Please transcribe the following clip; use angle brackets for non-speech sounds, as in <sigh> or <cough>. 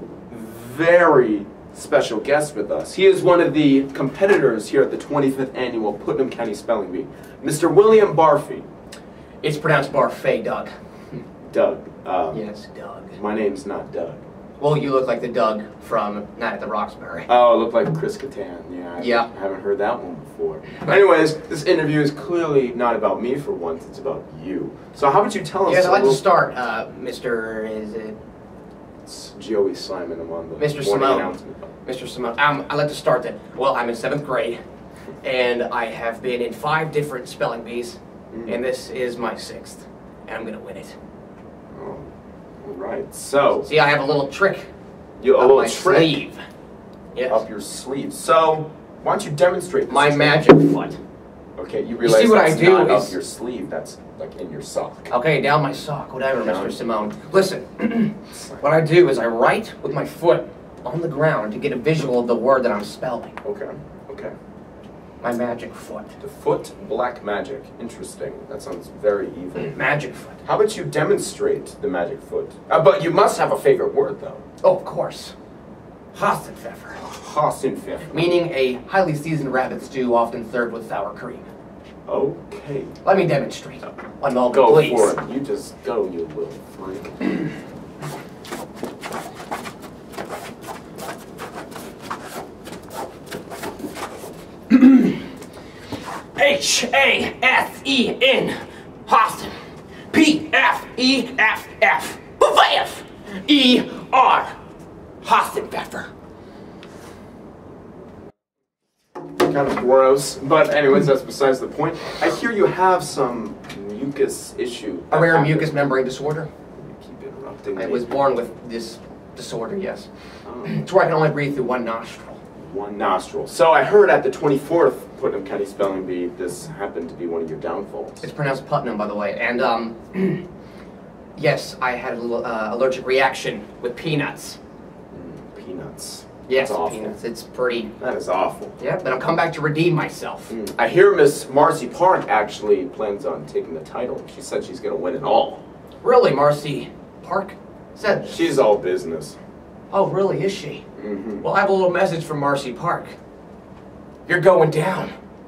very special guest with us. He is one of the competitors here at the 25th Annual Putnam County Spelling Bee, Mr. William Barfy. It's pronounced Barfay, Doug. Doug. Um, Yes, Doug. My name's not Doug. Well, you look like the Doug from Night at the Roxbury. Oh, it looked like Chris Kattan. Yeah, I Yeah. haven't heard that one before. Anyways, this interview is clearly not about me for once. It's about you. So how about you tell us? Yes, I'd like to start, uh, Mr. Is it It's Joey Simon. I'm on the Mr. Simone. announcement. Mr. Simone? Um, I'd like to start that. Well, I'm in seventh grade, and I have been in five different spelling bees, Mm. and this is my sixth, and I'm gonna win it. Oh, right. So See, I have a little trick you a up little my trick sleeve. Yes. up your sleeve. So why don't you demonstrate my trick? magic foot. Okay, you realize you see what I do not up your sleeve. That's like in your sock. Okay, down my sock, whatever, Down. Mr. Simone. Listen, <clears throat> what I do is I write with my foot on the ground to get a visual of the word that I'm spelling. Okay. Okay. My magic foot. The foot black magic. Interesting. That sounds very evil. Magic foot. How about you demonstrate the magic foot? Uh, but you must have a favorite word though. Oh, of course. Hassenpfeffer. Hasenpfeffer. Meaning a highly seasoned rabbit stew often served with sour cream. Okay. Let me demonstrate. One moment, Go please. for it. You just go, you little freak. <clears throat> H A S E N. Hassen. P F E F F. F E R. Hasenpfeffer. kind of gross. But anyways, that's besides the point. I hear you have some mucus issue. A rare mucous membrane disorder. You keep interrupting I was born with this disorder, yes. Oh, It's where I can only breathe through one nostril. One nostril. So I heard at the 24th Putnam County Spelling Bee, this happened to be one of your downfalls. It's pronounced Putnam, by the way. And, um, <clears throat> yes, I had a little uh, allergic reaction with peanuts. Mm, peanuts. Yes, peanuts. It's pretty. That is awful. Yeah, but I'll come back to redeem myself. Mm. I hear Miss Marcy Park actually plans on taking the title. She said she's going to win it all. Really, Marcy Park said. She's all business. Oh, really? Is she? Mm-hmm. Well, I have a little message from Marcy Park. You're going down.